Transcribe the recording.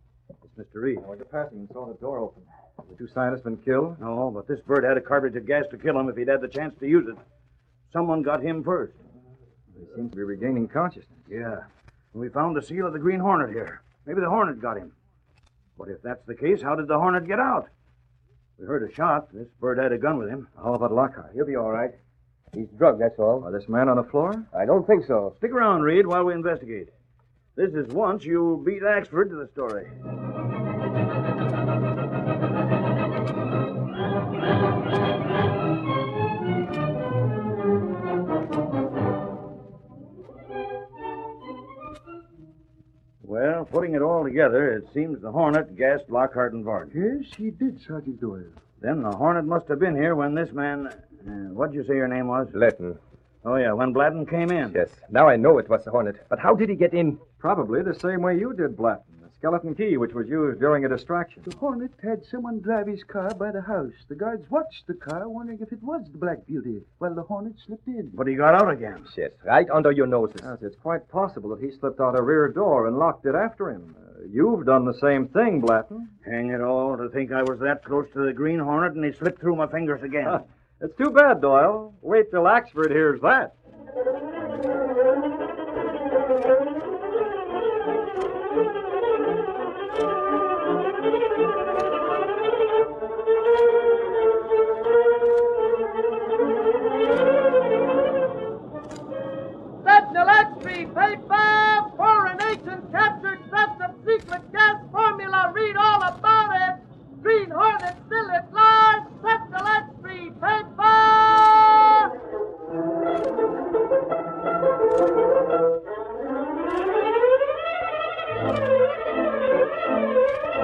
It's E. Mr. Reed. I went to passing and saw the door open. Have The two scientists been killed? No, but this bird had a cartridge of gas to kill him if he'd had the chance to use it. Someone got him first. They seem to be regaining consciousness. Yeah. We found the seal of the Green Hornet here. Maybe the Hornet got him. But if that's the case, how did the Hornet get out? We heard a shot. This bird had a gun with him. How about Lockhart? He'll be all right. He's drugged, that's all. Or this man on the floor? I don't think so. Stick around, Reed, while we investigate. This is once you beat Axford to the story. Well, putting it all together, it seems the Hornet gassed Lockhart and Varden. Yes, he did, Sergeant Doyle. Then the Hornet must have been here when this man. Uh, what'd you say your name was? Letton. Oh, yeah, when Bladden came in. Yes. Now I know it was the Hornet. But how did he get in? Probably the same way you did, Blatton. The skeleton key, which was used during a distraction. The Hornet had someone drive his car by the house. The guards watched the car, wondering if it was the Black Beauty, while the Hornet slipped in. But he got out again. Yes, right under your noses. Yes, it's quite possible that he slipped out a rear door and locked it after him. Uh, you've done the same thing, Blatton. Hang it all, to think I was that close to the Green Hornet and he slipped through my fingers again. Huh. It's too bad, Doyle. Wait till Axford hears that. Sentinel X-ray paper! Foreign agent captured theft of secret gas formula. Read all about it. Green Hornet still at large. Sentinel X-ray paper!